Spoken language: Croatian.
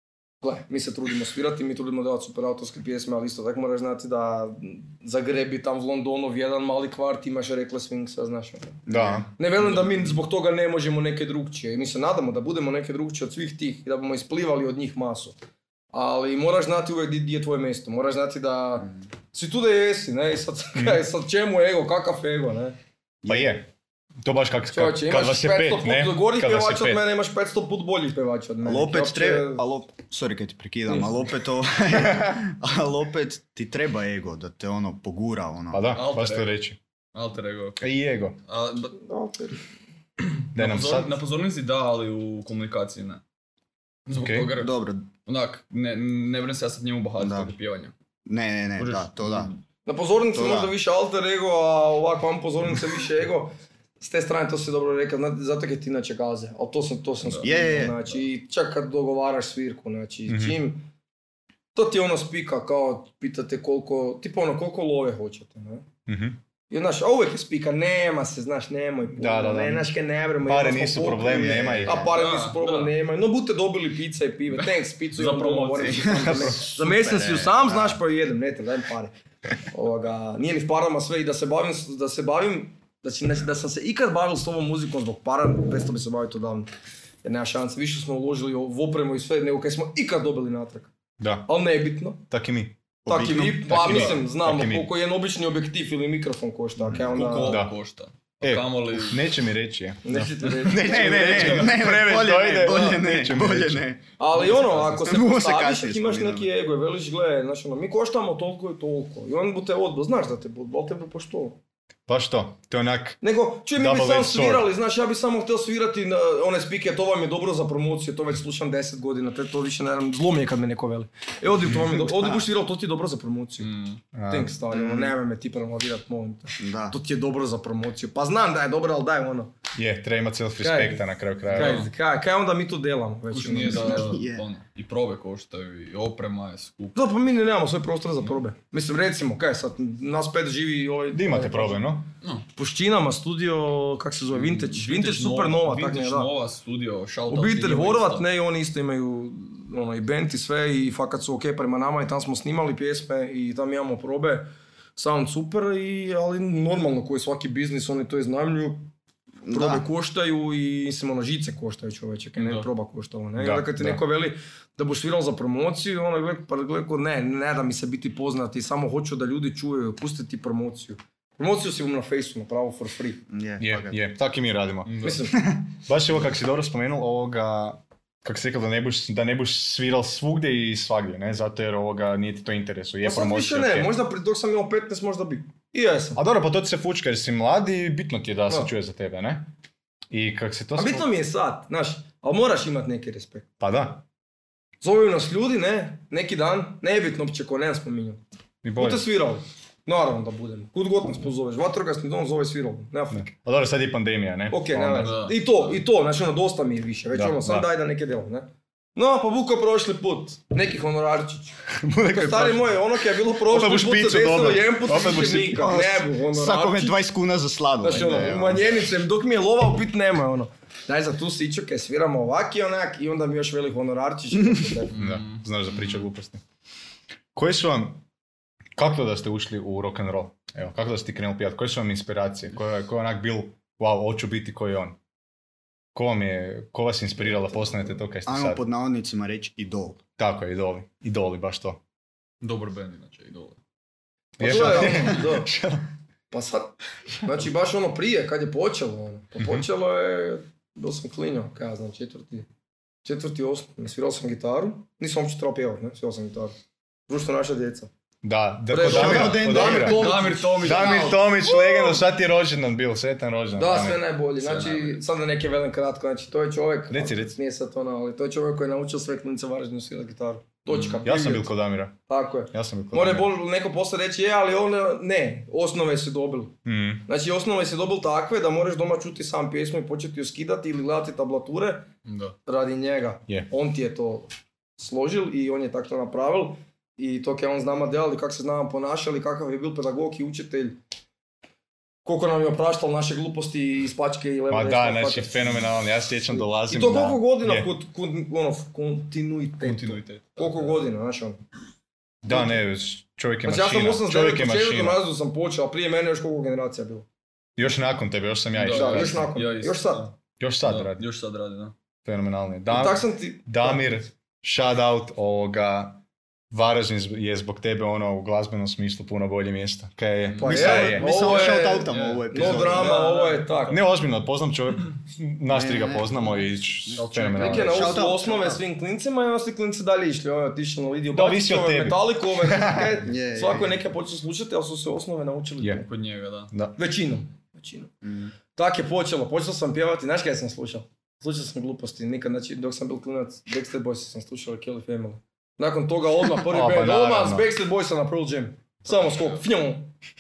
gle, mi se trudimo svirati, mi trudimo davati super autorske pjesme, ali isto tako moraš znati da zagrebi tam v Londonu jedan mali kvart, imaš rekla Sphinxa, znaš. ono. Da. Ne velim da mi zbog toga ne možemo neke drugčije. I mi se nadamo da budemo neke drugčije od svih tih i da bomo isplivali od njih masu. Ali moraš znati uvijek di- di je tvoje mjesto. Moraš znati da Mm. si tu da jesi, ne? I sad, kaj, sad čemu ego, kakav ego, ne? Pa je. To baš kak, kak, Čovječe, kad imaš vas je 500 pet, ne? put gorih Kad vas je pevača od pet. mene, imaš 500 put boljih pevača od mene. Ali opet Uopće- treba, ali op- sorry kad ti prekidam, ali opet ovo, ali opet ti treba ego da te ono pogura ono. Pa da, Alter baš to ego. reći. Alter ego. I ego. A, ba- Da, opet. Da na, nam pozor- sad... na pozornici da, ali u komunikaciji ne. Zbog Okej. toga, Dobro, onak, ne, ne vrem se ja sad njemu bahati Da. zbog pjevanja. ne, ne, ne, Kužiš? da, to da. Na pozornici To da. možda više alter ego, a ovako vam pozornice više ego. S te strane to si dobro rekao, znate, zato je ti inače gaze, ali to sam, to sam Da. skužio, Je, je, je. znači, i čak kad dogovaraš svirku, znači, Mhm. čim, to ti je ono spika, kao, pitate koliko, tipa ono, koliko love hoćete, ne? Mhm. I znaš, a uvijek je spika, nema se, znaš, nemoj puno, Da, da, da. ne, znaš, kaj ne vremo, Pare imamo smo nisu puno. problem, je. nema ih. A pare Da, nisu problem, da. nema. No, bute dobili pizza i pive, thanks, pizzu Za imam doma, promociju. moram si sam da ne- Za mjesec sam si ju sam, znaš, pa ju jedem, ne te, dajem pare. Ovoga, nije ni v parama sve i da se bavim, s- da se bavim, znači, znači, da sam se ikad bavio s ovom muzikom zbog para, prestao bi se baviti odavno. Jer nema šanse, više smo uložili u opremu i sve, nego kaj smo ikad dobili natrag. Da, Ali nebitno. tak i mi. Tak i Obitno. mi, tak pa i mi, mislim, znamo tak i mi. Mhm. koliko je jedan obični objektiv ili mikrofon košta, kaj Koliko onda... ovo Da. košta? A E, kamoli... Neće mi reći, je. Neću ti reći. Ne, ne, ne, ne, Preveć bolje to ne, ide, da, bolje ne, neće mi bolje reći. ne. Ali ono, ako se Mogu se postaviš, kasnije ako imaš spominjati. neki ego i veliš, gle, znači ono, mi koštamo toliko i toliko. I on bu te odbo, znaš da te bu, ali te bu poštovao. Baš to, to je onak, Nego, čuj, mi bi Double samo edged sword. svirali, znaš, ja bi samo htio svirati na one spike, to vam je dobro za promociju, to već slušam 10 godina, te to više, naravno, zlo mi je kad me neko veli. E, odi, to vam je dobro, odi buš svirao, to ti je dobro za promociju. Mm. a, Thanks, stari, ono, nemoj me ti promovirat, molim te. Da. To ti je dobro za promociju. Pa znam da je dobro, ali daj ono. je, treba imat self-respekta na kraju Kaj, kraja. kaj, kaj onda mi to delamo već? Kuš ono, nije da, mislim, Je. ono, i probe koštaju, i oprema je skup. Da, pa mi ne nemamo svoj prostor za probe. Mislim, recimo, kaj sad, nas pet živi ovaj... Di imate problem, no? No. Puščinama, studio, kak se zove, Vintage, Mm, Vintage, Supernova, tak ne, Vintage da. Nova studio, shoutout Obitelj njima Horvat, isto. ne, i oni isto imaju ono, i band i sve i fakat su ok prema nama i tam smo snimali pjesme i tam imamo probe. Sound super, i, ali normalno koji svaki biznis, oni to iznajmljuju. Probe Da. koštaju i mislim ono žice koštaju čoveče, kaj ne Da. proba koštala. Ne? I Da, onda kad ti da. neko veli da boš svirao za promociju, ono je pa gle, ko ne, ne da mi se biti poznati, samo hoću da ljudi čuju, pustiti promociju. Promociju si bom na Faceu napravo for free. Je, Je, fakat. je, tak i mi radimo. Da. Mislim, Baš evo kak si dobro spomenul ovoga, kak si rekao da ne buš, da ne buš sviral svugdje i svagdje, ne? Zato jer ovoga nije ti to interesu, je pa sad više promocija, ne, ok. možda pri- dok sam imao 15 možda bi. I jesam. A dobro, pa to ti se fučka jer si mlad i bitno ti je da se Da. čuje za tebe, ne? I kak se to... A spo- bitno mi je sad, znaš, ali moraš imat neki respekt. Pa da, Zovu nas ljudi, ne, neki dan, nebitno uopće ko, ne spominjao. i bolje. Bude svirao. Naravno da budem. Kud god nas pozoveš, vatrogasni dom zove svirao, ne frike. Pa dobro, sad je pandemija, ne? Ok, Pa ne, onda- ne. da. I to, i to, znači ono, dosta mi je više, već Da, ono, sam da. daj da neke delo, ne. No, pa buko prošli put, neki honorarčić. Bude Ka kaj stari prošlo. moj, ono kaj je bilo Opet prošli put buš picu se desilo, dobar. jedan put Opet buš više si- nikad, A, ne bu, Svakome honorarčić. 20 kuna za sladoled. Ono, Znači ono, da, evo. umanjenice, dok mi je lova u pit nema, ono. Daj za tu siću kaj sviramo ovak i onak i onda mi još veli honorarčić. Mm. Da, znaš da priča gluposti. Koji su vam, kako da ste ušli u rock and roll? Evo, kako da ste krenuli pijat? Koje su vam inspiracije? Ko je, ko je onak bil, wow, hoću biti koji je on? Ko vam je, ko vas je inspirirao da postanete to kaj ste Ajmo sad? pod navodnicima reći idol. Tako je, idoli. Idoli, baš to. Dobar band inače, i dole. Pa Je, to je šal- ono, da. Pa sad, znači baš ono prije, kad je počelo ono. Pa počelo je, bio sam klinio, kaj ja znam, četvrti, četvrti osnovni, svirao sam gitaru, nisam uopće trebao pjevat, ne, svirao sam gitaru. Društvo naša djeca. Da, da, Pre- kod Damira, kod Damir- Damir Damira. Tomić. Damir Tomić. Damir znao. Tomić, legenda, sad ti je rođendan bil, sretan rođendan. Da, Damir. sve najbolje. Sve Znači, najbolje. sad da neke velim kratko, znači to je čovjek, Reci, reci. nije sad ono, ali to je čovjek koji je naučio sve klinice Varaždinu svirati gitaru. Točka. Mm. Ja sam period. bil kod Damira, Tako je. ja sam bil kod More Damira. bol, neko poslije reći, je, ali on, ne, osnove si dobili. Mm, Znači, osnove si dobil takve da moraš doma čuti sam pjesmu i početi ju skidati ili gledati tablature Da. radi njega. Je. On ti je to složil i on je tako to napravil. I to kaj on s nama delali, kako se s nama ponašali, kakav je bil pedagog i učitelj. Koliko nam je opraštal naše gluposti iz pačke i leva Ma desna, da, fakat. znači fenomenalno, ja se sjećam, dolazim I to na- koliko godina je. kod, kod, ono, kontinuitet. Kontinuitet. Koliko godina, znači ono. Da, ne, s- čovjek je Znači ja sam mašina. 89 čovjek je u četvrtom mašina. razredu sam počeo, a prije mene još koliko generacija bilo. Još nakon tebe, još sam ja Da, išao. Da, raditi. još nakon, Ja isto, još sad. da. Još sad Da, radi. Još sad radi, da. Fenomenalno je. I Dam, tak sam ti... Damir, shout out ovoga. Varaždin zb- je zbog tebe ono u glazbenom smislu puno bolje mjesto. Kaj je? Pa Mi je, Mislim da samo- Mi samo ovo je- shout outamo je. ovu epizodu. No drama, Da, da. ovo je tak. Ne, ozbiljno, poznam čovjek, nas tri ga Ne, ne. poznamo i č- čovjek fenomenalno. Lik je je. Shout naučio out, osnove shout out. svim klincima i onda su klinci dalje išli. Ovo je otišao na Lidiju Da, ovisi o Bakić, ovo je tebi. Metaliku, ovo je ne znam kaj. Je, je, e, Svako je je. neke počeo slušati, ali su se osnove naučili. Je. Kod njega, da. Većinom. Većinom. Mm. Tak je počelo, počeo sam pjevati, znaš kaj sam slušao? Slušao sam gluposti, nikad, znači dok sam bil klinac, Backstreet Boys sam slušao i Kelly Family. Nakon toga odmah prvi A, pa band, odmah s naravno. Backstreet Boysa na Pearl Jam. Samo skok, fjom,